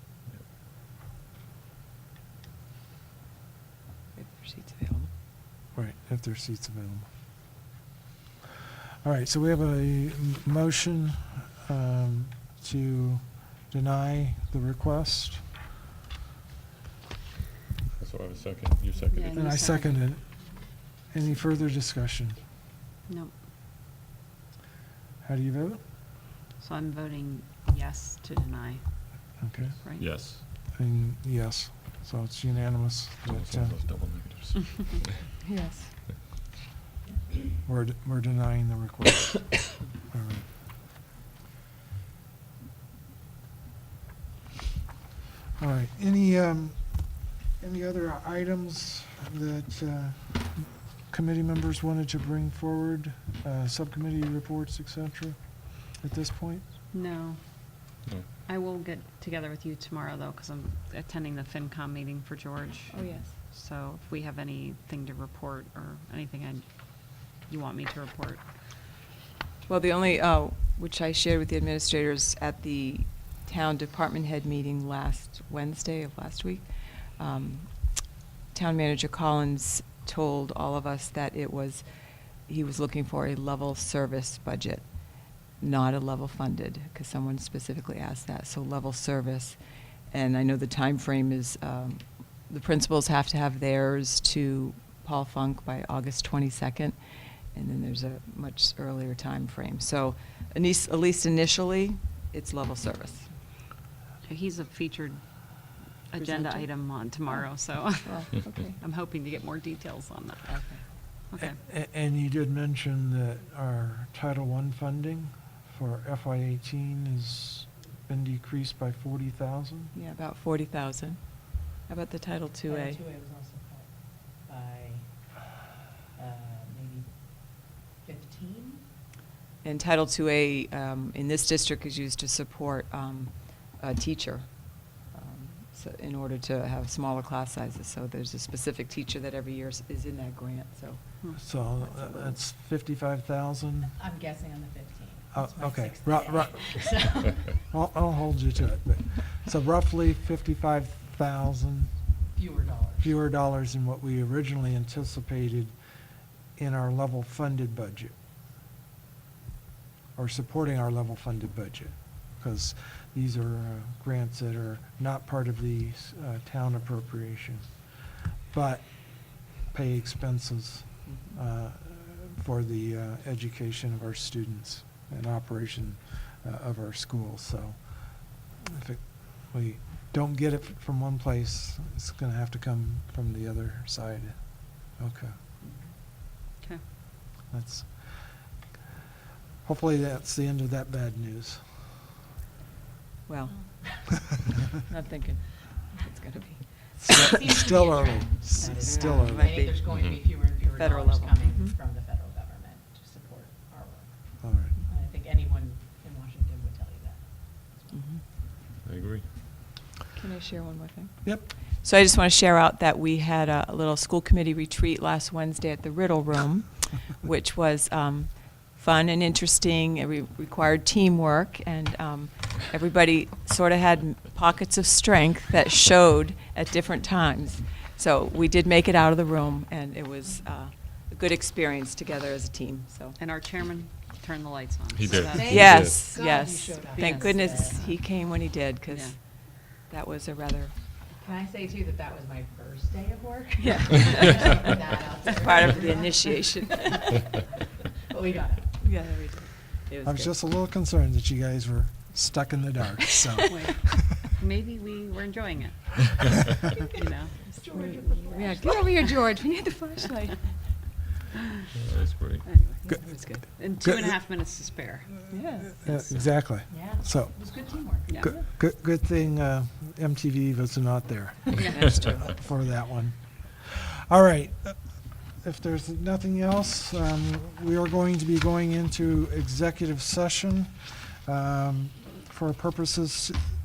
If their seat's available. Right, if there are seats available. All right, so we have a m- motion um, to deny the request, So I have a second, you seconded And and you I it. second. seconded it. Any further discussion? No, How do you vote? so I'm voting yes to deny, Okay, right? Yes. and yes, so it's unanimous. Almost that, uh, all those double negatives. Yes. We're, d- we're denying the request. All right. All right, any, um, any other items that, uh, committee members wanted to bring forward? Uh, subcommittee reports, et cetera, at this point? No, No. I will get together with you tomorrow, though, because I'm attending the FinCom meeting for George. Oh, yes. So if we have anything to report or anything I, you want me to report, Well, the only, uh, which I shared with the administrators at the town department head meeting last Wednesday of last week, um, Town Manager Collins told all of us that it was, he was looking for a level service budget, not a level funded, because someone specifically asked that, so level service. And I know the time frame is, um, the principals have to have theirs to Paul Funk by August 22nd, and then there's a much earlier time frame. So at least at least initially, it's level service. he's a featured Presenter? agenda Oh. item on tomorrow, so Well, okay. I'm hoping to get more details on that. Okay. Okay, A- a- And you did mention that our Title I funding for FY eighteen has been decreased by forty thousand? Yeah, about 40,000. How about the Title Title II-A? Uh, Two A was also cut by, uh, maybe fifteen? And Title II-A um, in this district is used to support um, a teacher um, so in order to have smaller class sizes. So there's a specific teacher that every year is- is in that grant, so. Hmm. So That's a uh, little- that's fifty-five thousand. I'm guessing on the fifteen. Oh, It's my okay. sixth Ru- day. ru- So- I'll, I'll hold you to it, but, so roughly fifty-five thousand Fewer dollars. fewer dollars than what we originally anticipated in our level funded budget. Or supporting our level funded budget, because these are uh, grants that are not part of the uh, town appropriation, but pay expenses uh, for the uh, education of our students and operation uh, of our schools. So if it, we don't get it f- from one place, it's going to have to come from the other side. Okay, okay. that's, hopefully that's the end of that bad news. Well, Oh. not thinking Oh. it's going to be. Still- Seems to be Still a early, trend. S- That is still a trend. early. I think there's going to be fewer and fewer Mm-hmm. Federal dollars level. coming Mhm. from the federal government to support our work. All right. I think anyone in Washington would tell you that. I agree. Can I share one more thing? Yep, So I just want to share out that we had a a little school committee retreat last Wednesday at the Riddle Room, which was um, fun and interesting. It re- required teamwork, and um, everybody sort of had pockets of strength that showed at different times. So we did make it out of the room, and it was uh, a good experience together as a team. So And our chairman turned the lights on. He so did. that's- Thank yes, God you yes, showed up. thank Yes. goodness Yeah. he came when he did, because Yeah. that was a rather Can I say too that that was my first day of work? Yeah. Put that out That's there. part of the initiation. But we got it. Yeah, we did. It was I was good. just a little concerned that you guys were stuck in the dark, so. Wait, Maybe we were enjoying it, you know? George, Yeah, get over here, George. We need the flashlight. Yeah, That's great. Anyway, Good. It was good. And two and a Good. half minutes to spare. Yeah. Yeah, Exactly. Yeah. So- It was good teamwork. Yeah. Good, good, good thing uh, MTV was not there That's true. for that one. All right, uh, if there's nothing else, um, we are going to be going into executive session um, for purposes,